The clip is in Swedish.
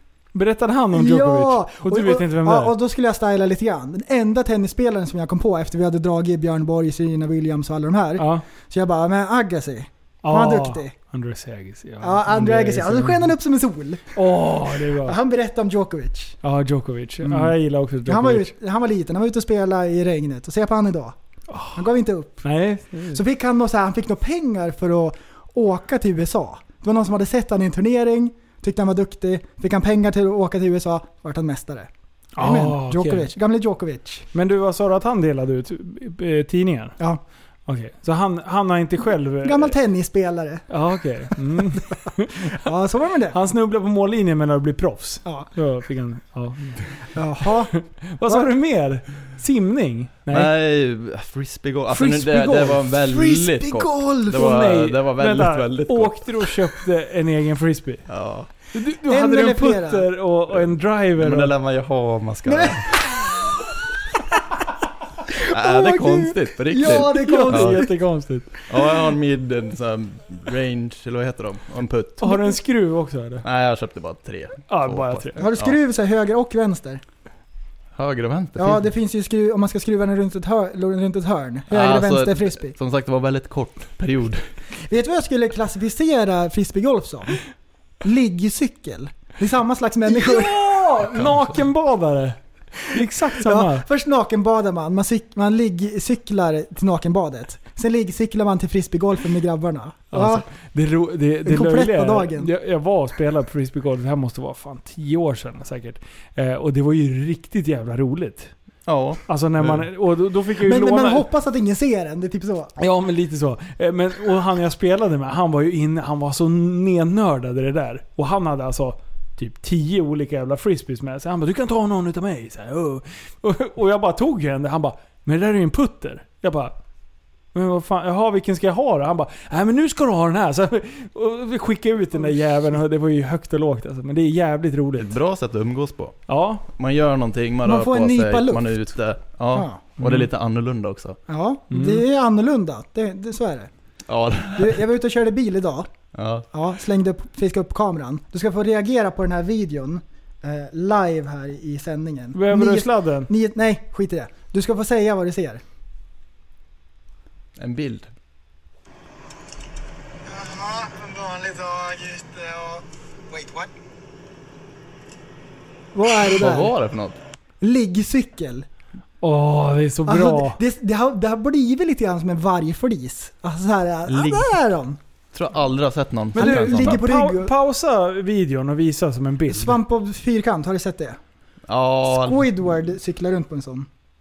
Berättade han om Djokovic? Och du vet inte vem det ja, är? och då skulle jag styla lite grann. Den enda tennisspelaren som jag kom på efter vi hade dragit Björn Borg, Serena Williams och alla de här. Ja. Så jag bara, men Agassi, han var Ah, duktig. Andreas Agassi. Ja, Andrew Agassi. Ja, då sken han upp som en sol. Åh, det är bra. Han berättade om Djokovic. Ja, Djokovic. Ja, jag gillar också Djokovic. Han var, ut, han var liten, han var ute och spelade i regnet. Och se på han idag. Han gav inte upp. Nej. Så fick han något så här, han fick några pengar för att åka till USA. Det var någon som hade sett han i en turnering, tyckte han var duktig. Fick han pengar till att åka till USA, vart han mästare. Ah, Jajamän, okej. Djokovic. Gamle Djokovic. Men du, vad sa du att han delade ut? eh, Tidningar? Ja. Okej, så han, han har inte själv... eh, Gammal tennisspelare. Ja, okej. Mm. Ja, så var det med det. Han snubblade på mållinjen men det blev proffs. Ja. Då fick han... Ja. Jaha. Vad sa du mer? Simning? Nej, frisbeegolf. Alltså nu, det, det Frisbeegolf. var väldigt kort. Frisbeegolf! Det var, Åh, nej. det var väldigt, Vänta, väldigt kort. Åkte du och köpte en egen frisbee? Ja. Du, du En hade eller en flera? putter och, och en driver. Men det Och, lär man ju ha om man ska... Nej, men- Är det Åh, konstigt på riktigt? Ja, det är ja, det är konstigt. jättekonstigt. Ja, jag har en mid, en sån här range, eller vad heter de? Och en putt. Och har du en skruv också eller? Nej, jag köpte bara tre. Ja, Två bara på- tre. Har du skruv så här, höger och vänster? Höger och vänster? Ja, finns det finns ju skruv, om man ska skruva den runt ett hörn. Runt ett hörn. Höger och Alltså, vänster frisbee. Som sagt, det var väldigt kort period. Vet du vad jag skulle klassificera frisbeegolf som? Liggcykel. Det är samma slags människor. Ja! Nakenbadare! Det är exakt samma. Ja, först nakenbadar man, man, cyk- man liggcyklar till nakenbadet. Sen liggcyklar man till frisbeegolfen med grabbarna. Ja, Alltså, det ro, det, det Den kompletta löjliga är- dagen. Jag, jag var och spelade på frisbeegolf, det här måste vara fan 10 år sedan säkert. Eh, och det var ju riktigt jävla roligt. Ja. Alltså när man, och då, då fick jag ju men, men låna... man hoppas att ingen ser en, det är typ så. Ja men lite så. Eh, Men, och han jag spelade med, han var ju inne, han var så nernördad i det där. Och han hade alltså typ 10 olika jävla frisbees med sig. Han bara 'Du kan ta någon utav mig' så här, "Åh." och, och jag bara tog en, han bara 'Men det där är ju en putter' Jag bara men vad fan, jaha vilken ska jag ha då? Han bara, nej men nu ska du ha den här. Så, och vi skickade ut den där jäveln och det var ju högt och lågt alltså. Men det är jävligt Det är roligt. ett bra sätt att umgås på. Ja, Man gör någonting, man, Man rör får på en sig, nypa luft. man är ute. Ja. Och det är lite annorlunda också. Ja, det är annorlunda. Det, det, så är det. Ja. Du, Jag var ute och körde bil idag. ja. Ja, slängde upp, fiskade upp kameran. Du ska få reagera på den här videon. Eh, eh, live här i sändningen. Behöver du Nio- sladden? nio- Nej, skit i det. Du ska få säga vad du ser. En bild. Wait, what? Vad är det där? Vad var det för något? Liggcykel. Åh, det är så bra. Alltså, det, det, har, det har blivit lite grann som en vargflis. Alltså så här, ja, Ligg- där är de. Tror jag aldrig har sett någon Men som du, kan sånt. ligger på rygg. pausa videon och visa som en bild. Svamp av fyrkant, har du sett det? Ja, Squidward cyklar runt på en sån.